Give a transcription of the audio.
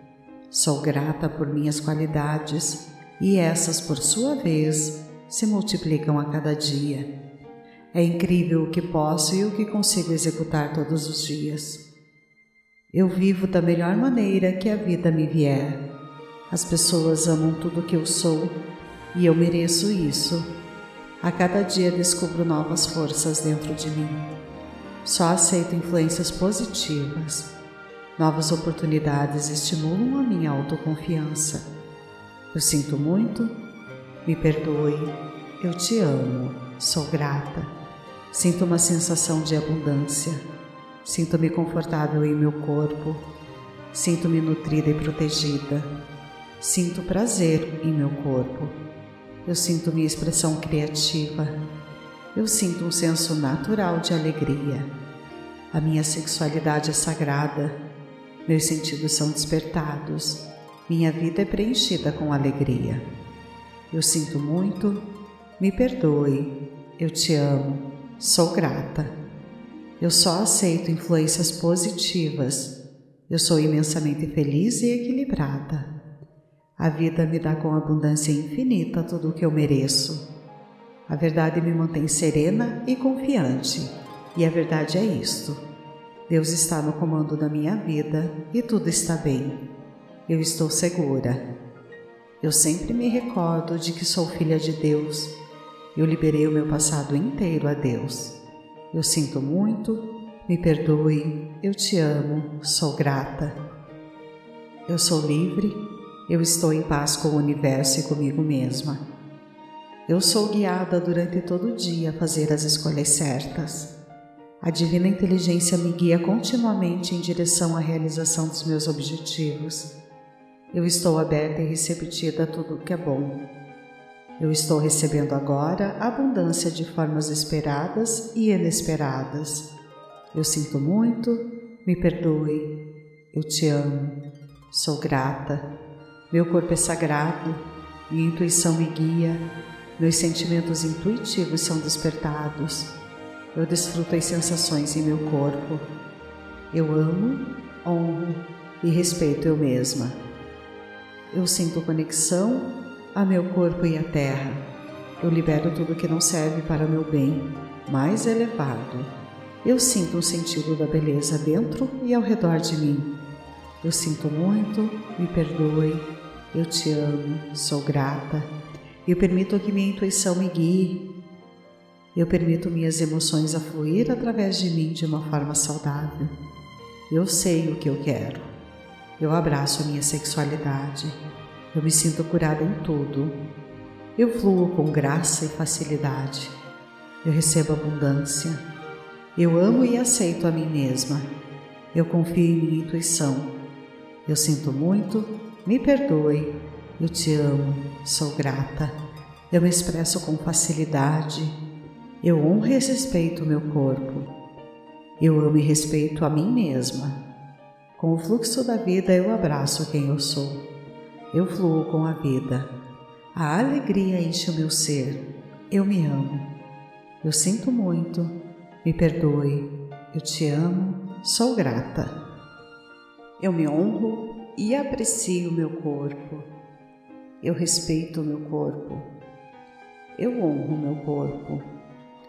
Sou grata por minhas qualidades e essas, por sua vez, se multiplicam a cada dia. É incrível o que posso e o que consigo executar todos os dias. Eu vivo da melhor maneira que a vida me vier. As pessoas amam tudo que eu sou e eu mereço isso. A cada dia descubro novas forças dentro de mim. Só aceito influências positivas. Novas oportunidades estimulam a minha autoconfiança. Eu sinto muito, me perdoe, eu te amo, sou grata. Sinto uma sensação de abundância. Sinto-me confortável em meu corpo. Sinto-me nutrida e protegida. Sinto prazer em meu corpo. Eu sinto minha expressão criativa eu sinto um senso natural de alegria. A minha sexualidade é sagrada, meus sentidos são despertados, minha vida é preenchida com alegria. Eu sinto muito, me perdoe, eu te amo, sou grata. Eu só aceito influências positivas. Eu sou imensamente feliz e equilibrada. A vida me dá com abundância infinita tudo o que eu mereço. A verdade me mantém serena e confiante. E a verdade é isto: Deus está no comando da minha vida e tudo está bem. Eu estou segura. Eu sempre me recordo de que sou filha de Deus. Eu liberei o meu passado inteiro a Deus. Eu sinto muito, me perdoe, eu te amo, sou grata. Eu sou livre, eu estou em paz com o universo e comigo mesma. Eu sou guiada durante todo o dia a fazer as escolhas certas. A divina inteligência me guia continuamente em direção à realização dos meus objetivos. Eu estou aberta e receptiva a tudo o que é bom. Eu estou recebendo agora abundância de formas esperadas e inesperadas. Eu sinto muito, me perdoe, eu te amo, sou grata. Meu corpo é sagrado, minha intuição me guia, meus sentimentos intuitivos são despertados. Eu desfruto as sensações em meu corpo. Eu amo, honro e respeito eu mesma. Eu sinto conexão a meu corpo e à terra. Eu libero tudo que não serve para meu bem mais elevado. Eu sinto um sentido da beleza dentro e ao redor de mim. Eu sinto muito, me perdoe, eu te amo, sou grata eu permito que minha intuição me guie. Eu permito minhas emoções a fluir através de mim de uma forma saudável. Eu sei o que eu quero. Eu abraço a minha sexualidade. Eu me sinto curada em tudo. Eu fluo com graça e facilidade. Eu recebo abundância. Eu amo e aceito a mim mesma. Eu confio em minha intuição. Eu sinto muito, me perdoe eu te amo, sou grata. Eu me expresso com facilidade. Eu honro e respeito o meu corpo. Eu amo e respeito a mim mesma. Com o fluxo da vida, eu abraço quem eu sou. Eu fluo com a vida. A alegria enche o meu ser. Eu me amo. Eu sinto muito. Me perdoe. Eu te amo. Sou grata. Eu me honro e aprecio meu corpo. Eu respeito o meu corpo. Eu honro o meu corpo.